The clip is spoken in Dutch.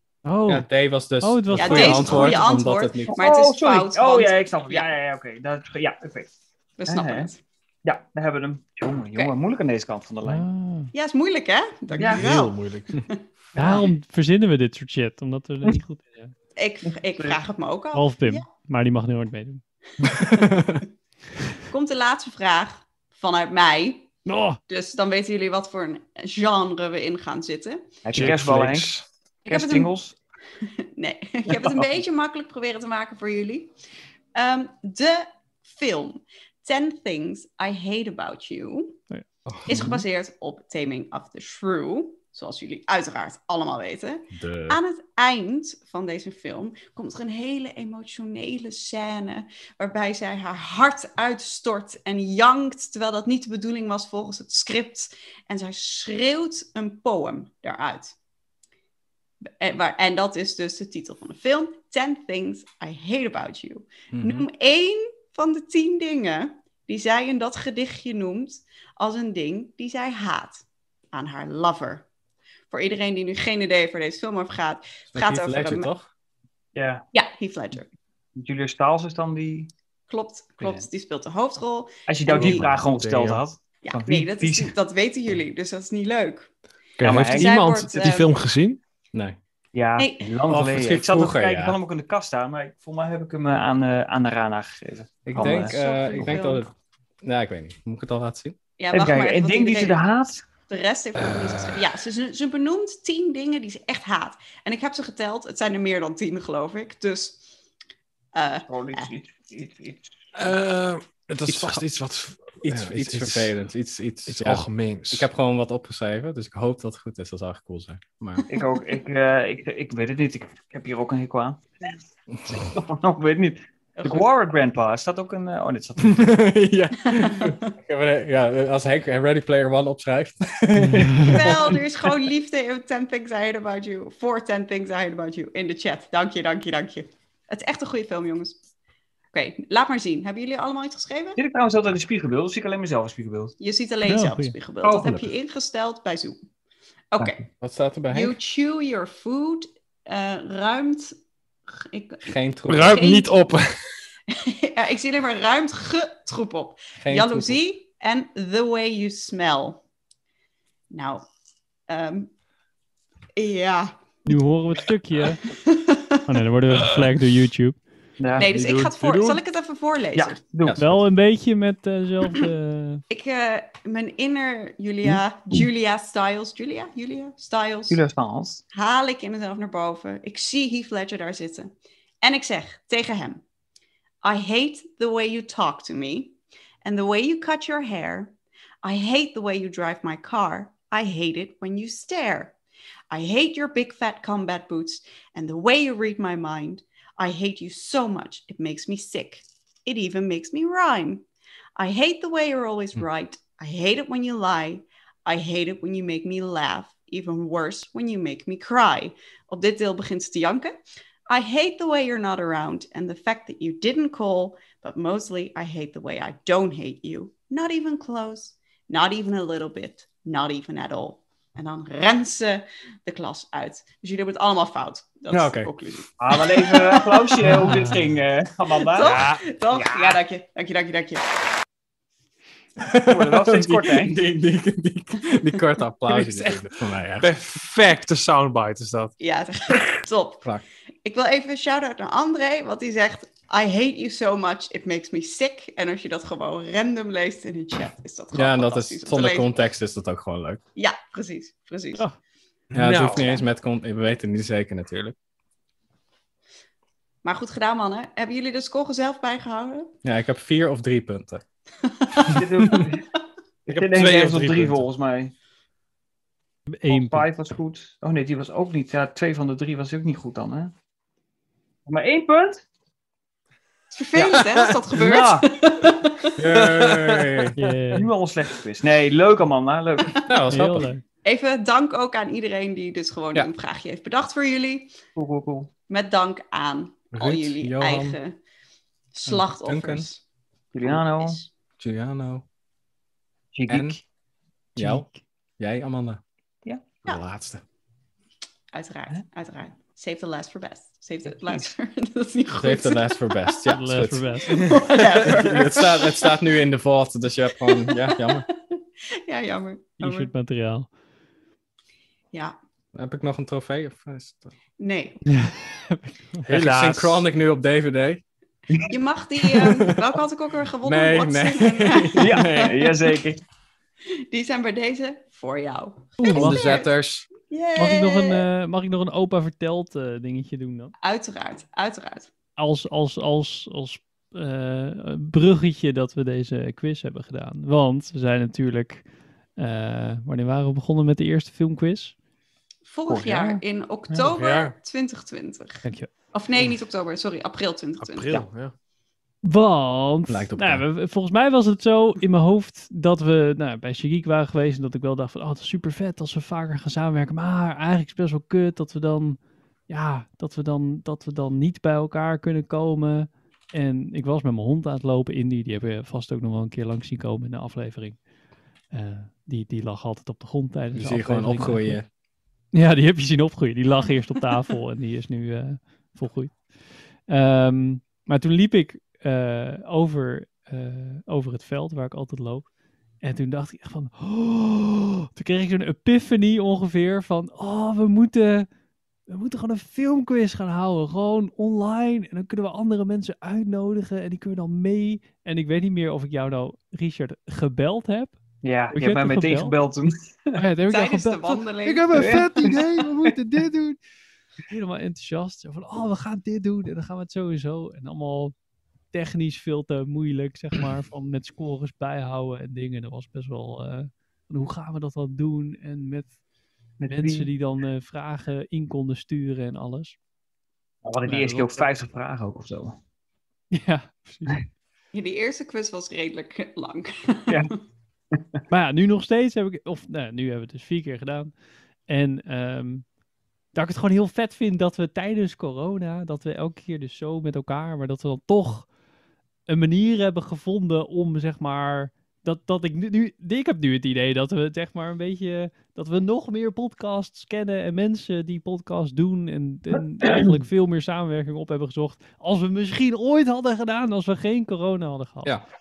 Oh, Ja, D was dus Oh, het was Ja, D goede is het antwoord, goede Omdat antwoord. het niet... Maar het is oh, sorry. fout, Oh want- ja, ik snap het. Ja, ja, ja oké. Dat- Ja, oké. We We snappen Eh, het. Ja, we hebben hem. Jongen, jongen, Oké. moeilijk aan deze kant van de lijn. Ah, Ja, is moeilijk hè? Dankjewel. Heel moeilijk. daarom verzinnen we dit soort shit, omdat we er niet goed in zijn. Ik, ik vraag het me ook af. Half Pim, Ja. maar die mag nu hard meedoen. Komt de laatste vraag vanuit mij. Oh, Dus dan weten jullie wat voor een genre we in gaan zitten. Heb je kerstballen, Henk? heb het een- Kerstingels? Nee, ik heb het een beetje makkelijk proberen te maken voor jullie. Ehm, de film Ten Things I Hate About You Oh ja. is gebaseerd op Taming of the Shrew, zoals jullie uiteraard allemaal weten. De... Aan het eind van deze film komt er een hele emotionele scène waarbij zij haar hart uitstort en jankt, terwijl dat niet de bedoeling was volgens het script. En zij schreeuwt een poem daaruit. En, waar, en dat is dus de titel van de film, Ten Things I Hate About You. Mhm. Noem één van de tien dingen die zij in dat gedichtje noemt als een ding die zij haat aan haar lover. Voor iedereen die nu geen idee voor deze film over gaat, het gaat Heath over Ledger, een- toch? Ja. ja, Heath Ledger. Julius Staals is dan die... Klopt, klopt. Die speelt de hoofdrol. Als je nou En die die- vraag gewoon gesteld Ja. had. Ja, Van wie- nee, dat, is, wie- niet- dat weten jullie, dus dat is niet leuk. Oké, Ja, maar heeft hij- iemand zij wordt, eh, die film gezien? Nee. Ja, Nee. lang Of geleden. misschien Ik zat even vroeger, kijken, ja. ik had hem ook in de kast staan, maar ik, volgens mij heb ik hem eh, aan, eh, aan de Rana gegeven. Ik Kan, denk, eh, eh, zoveel ik denk dat film. het... Nou, ik weet niet. Moet ik het al laten zien? Ja, Even wacht maar. kijken, want een ding die ze de iedereen- haat. De rest heeft nog niet gezegd. Eh. Ja, ze, ze- ze benoemt tien dingen die ze echt haat. En ik heb ze geteld. Het zijn er meer dan tien, geloof ik. Dus eh, Gewoon iets, iets, iets, iets. Eh, dat is Iets- vast iets wat... Iets, ja, iets vervelends. Iets, iets, Iets ja. algemeens. Ik heb gewoon wat opgeschreven, dus ik hoop dat het goed is. Dat zou echt cool zijn. Maar Ik ook, ik, eh, ik, ik weet het niet. Ik, ik heb hier ook een hekel aan. ik weet het niet. heel De goed. Warwick Grandpa, is dat ook een... eh, oh, dit zat ja. Ik heb een- ja, als Henk Ready Player One opschrijft. wel, er is gewoon liefde in 10 Things I Hate About You. Voor 10 Things I Hate About You in de chat. Dank je, dank je, dank je. Het is echt een goede film, jongens. Oké, laat maar zien. Hebben jullie allemaal iets geschreven? Zit ik trouwens altijd in een spiegelbeeld? Of zie ik alleen mezelf in een spiegelbeeld? Je ziet alleen Ja, zelf het goeie. spiegelbeeld. Dat Oh, heb je ingesteld bij Zoom. Oké, Wat staat er bij Henk? you chew your food. eh, ruimt... Ik, Geen troep. Ruim Geen- niet op. ja, ik zie alleen maar ruimt getroep op. Geen troep. Jaloezie en The Way You Smell. Nou, ehm, ja. nu horen we het stukje. Oh nee, dan worden we geflagd door YouTube. Ja, Nee, dus die ik doe ga het voor. Die Zal doe ik het even voorlezen? Ja, doe. Ja. Wel een beetje met eh, dezelfde... Ik, eh, mijn inner Julia, Julia Styles, Julia, Julia Styles, Julia Staals. haal ik in mezelf naar boven. Ik zie Heath Ledger daar zitten. En ik zeg tegen hem, I hate the way you talk to me. And the way you cut your hair. I hate the way you drive my car. I hate it when you stare. I hate your big fat combat boots and the way you read my mind. I hate you so much, it makes me sick. It even makes me rhyme. I hate the way you're always Hmm. right. I hate it when you lie. I hate it when you make me laugh. Even worse, when you make me cry. Op dit deel begint ze te janken. I hate the way you're not around and the fact that you didn't call, but mostly I hate the way I don't hate you. Not even close, not even a little bit, not even at all. En dan rent ze de klas uit. Dus jullie hebben het allemaal fout. Dat Ja, is de oké. conclusie. Ah, wel even een applausje eh, hoe dit ging, eh, Amanda. Toch? Ja, Toch? Ja. dank je. Dank je, dank je, dank je. we worden wel steeds Die- korter, hè? Die, die, die, die, korte applaus Dit is is echt voor mij. Echt. Perfecte soundbite is dat. Ja, zeg- top. Vlak. Ik wil even een shout-out naar André, want die zegt... I hate you so much, it makes me sick. En als je dat gewoon random leest in de chat, is dat gewoon Ja, en dat fantastisch is, om te zonder lezen. context is dat ook gewoon leuk. Ja, precies, precies. Ja. Ja, het Nou. hoeft niet eens met context. We weten het niet zeker natuurlijk. Maar goed gedaan, mannen. Hebben jullie de score zelf bijgehouden? Ja, ik heb vier of drie punten. Dit doe- Ik Dit heb denk ik twee of ergens op drie, drie, punten. volgens mij. Eén punt. Five was goed. Oh nee, die was ook niet. Ja, twee van de drie was ook niet goed dan, hè? Maar één punt? Het is vervelend, hè, als dat gebeurt. Ja, Yay. Yeah. nu al een slechte quiz. Nee, leuk Amanda, leuk. nou, dat was Heel grappig. leuk. Even dank ook aan iedereen die dus gewoon Ja. een vraagje heeft bedacht voor jullie. Cool, cool, cool. Met dank aan al Ruud, jullie Johan, eigen slachtoffers. Juliano, Is- Giuliano, En? Jigik. jou, jij Amanda. Ja. De Ja. laatste. Uiteraard, uiteraard. Save the last for best. Save the last for... dat is niet goed. Save the last for best. Ja, The is last goed. for best. Whatever. het, staat, het staat nu in de vault, dus je hebt gewoon... Ja, jammer. ja, jammer. jammer. E-shirt materiaal. Ja, Heb ik nog een trofee? Of is het... nee. Helaas. Synchronic nu op DVD. Je mag die... ehm, welke had ik ook weer gewonnen? Nee, Watson nee. en- Ja, jazeker. die zijn bij deze voor jou. dus- Onderzetters. Yay. Mag ik nog een, eh, mag ik nog een opa verteld eh, dingetje doen dan? Uiteraard, uiteraard. Als, als, als, als eh, bruggetje dat we deze quiz hebben gedaan. Want we zijn natuurlijk... eh, wanneer waren we begonnen met de eerste filmquiz? Vorig Vorig jaar, jaar. in oktober jaar. 2020. Dank je. Of nee, niet oktober, sorry, april 2020. April, ja. Want, Lijkt op nou, elkaar. we- volgens mij was het zo in mijn hoofd dat we nou, bij Shagik waren geweest. En dat ik wel dacht van, oh, het is super vet als we vaker gaan samenwerken. Maar eigenlijk is het best wel kut dat we dan, ja, dat we dan, dat we dan niet bij elkaar kunnen komen. En ik was met mijn hond aan het lopen, Indy. Die hebben we vast ook nog wel een keer langs zien komen in de aflevering. Eh, die, die lag altijd op de grond tijdens Die de zie je gewoon aflevering. opgroeien. Ja, die heb je zien opgroeien. Die lag eerst op tafel en die is nu eh, volgroeid. Ehm, maar toen liep ik eh, over, eh, over het veld waar ik altijd loop. En toen dacht ik echt van... "Oh." toen kreeg ik zo'n epiphany ongeveer van... Oh, we moeten, we moeten gewoon een filmquiz gaan houden. Gewoon online. En dan kunnen we andere mensen uitnodigen. En die kunnen dan mee. En ik weet niet meer of ik jou nou, Richard, gebeld heb. Ja, Ik je hebt heb mij hem meteen gebeld gebeld. toen. Oh ja, dat heb ik jou Tijdens de gebeld. wandeling. Ik heb een Ja. vet idee, we moeten dit doen. Helemaal enthousiast. Zo Van, oh, we gaan dit doen en dan gaan we het sowieso. En allemaal technisch veel te moeilijk, zeg maar. Van met scores bijhouden en dingen. Dat was best wel, eh, van hoe gaan we dat dan doen? En met Met mensen wie? die dan eh, vragen in konden sturen en alles. We hadden die Ja, eerste dat keer ook 50 vragen ook of zo. Ja, precies. Ja, die eerste quiz was redelijk lang. Maar ja, nu nog steeds heb ik, of nou, nu hebben we het dus vier keer gedaan. En ehm, dat ik het gewoon heel vet vind dat we tijdens corona, dat we elke keer dus zo met elkaar, maar dat we dan toch een manier hebben gevonden om zeg maar. Dat, dat ik nu, nu, ik heb nu het idee dat we zeg maar een beetje, dat we nog meer podcasts kennen en mensen die podcasts doen en, en eigenlijk veel meer samenwerking op hebben gezocht. Als we misschien ooit hadden gedaan, als we geen corona hadden gehad. Ja.